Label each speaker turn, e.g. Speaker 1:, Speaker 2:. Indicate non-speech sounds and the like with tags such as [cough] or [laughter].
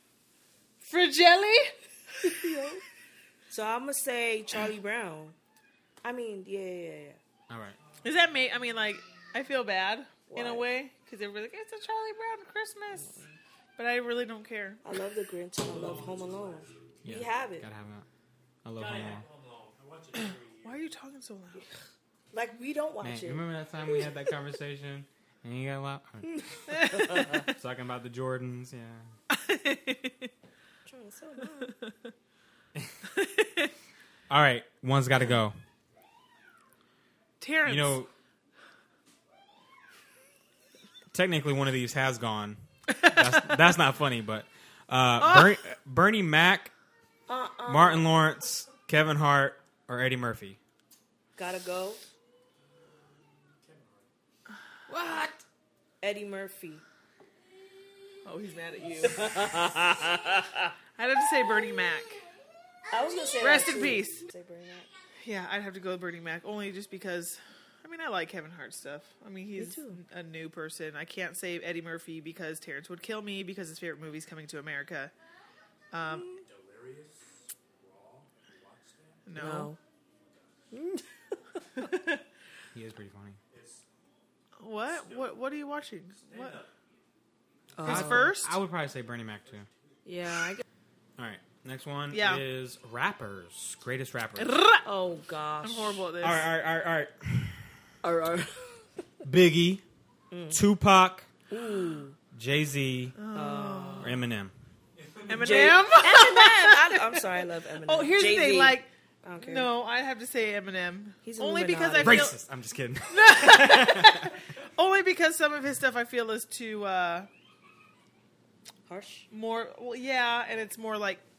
Speaker 1: Frigelli?
Speaker 2: So I'm gonna say Charlie Brown. I mean, yeah, yeah, yeah.
Speaker 3: All right.
Speaker 1: Is that me? I mean, like, I feel bad in a
Speaker 2: Why?
Speaker 1: way because everybody's like, it's a Charlie Brown Christmas. But I really don't care.
Speaker 2: I love The Grinch and I love Home Alone.
Speaker 3: Yeah,
Speaker 2: We have it.
Speaker 3: Gotta have that. I love
Speaker 4: I
Speaker 3: Home
Speaker 4: am
Speaker 3: Alone.
Speaker 4: Home Alone. I watch it every year.
Speaker 1: Why are you talking so loud?
Speaker 2: Like we don't watch
Speaker 3: Man,
Speaker 2: it.
Speaker 3: you remember that time we had
Speaker 2: [laughs]
Speaker 3: that conversation and you got a lot talking about the Jordans, yeah.
Speaker 2: I'm trying to sell mine.
Speaker 3: All right, one's got to go.
Speaker 1: [laughs] Terrence.
Speaker 3: You know, technically one of these has gone. That's, that's not funny, but uh, Bernie, Bernie Mac,
Speaker 2: Uh-uh.
Speaker 3: Martin Lawrence, Kevin Hart, or Eddie Murphy.
Speaker 2: Gotta go.
Speaker 1: what?
Speaker 2: Eddie Murphy.
Speaker 1: Oh, he's mad at you. I'd have to say Bernie Mac.
Speaker 2: I was gonna say.
Speaker 1: Rest
Speaker 2: that
Speaker 1: in
Speaker 2: too.
Speaker 1: peace.
Speaker 2: Say Bernie Mac.
Speaker 1: Yeah, I'd have to go with Bernie Mac only just because. I mean, I like Kevin Hart stuff. I mean, he's
Speaker 2: too.
Speaker 1: a new person. I can't say Eddie Murphy because Terrence would kill me because his favorite movie's Coming to America. Um,
Speaker 4: Delirious, raw. You watch that?
Speaker 1: No,
Speaker 2: No.
Speaker 3: He is pretty funny.
Speaker 4: It's
Speaker 1: what? What? What are you watching? What?
Speaker 4: stand-up.
Speaker 1: His
Speaker 2: Oh.
Speaker 1: first?
Speaker 3: I would probably say Bernie Mac too.
Speaker 2: Yeah. I guess.
Speaker 3: All right, next one
Speaker 1: Yeah.
Speaker 3: is rappers, greatest rappers. all
Speaker 2: [laughs] Oh gosh.
Speaker 1: I'm horrible at this.
Speaker 3: right, all right, all right, all right.
Speaker 2: [laughs] Or- or-
Speaker 3: Biggie, Tupac, Jay Z, or Eminem.
Speaker 1: Eminem.
Speaker 2: Jay- Eminem. [laughs] I, I'm sorry. I love Eminem.
Speaker 1: Oh, here's the
Speaker 2: Jay-Z.
Speaker 1: thing. Like,
Speaker 2: I don't care.
Speaker 1: no, I have to say Eminem.
Speaker 2: He's
Speaker 1: only because
Speaker 2: Illuminati.
Speaker 1: I feel
Speaker 3: Racist. I'm just kidding.
Speaker 1: only because some of his stuff I feel is too uh,
Speaker 2: Harsh.
Speaker 1: more. Well, yeah, and it's more like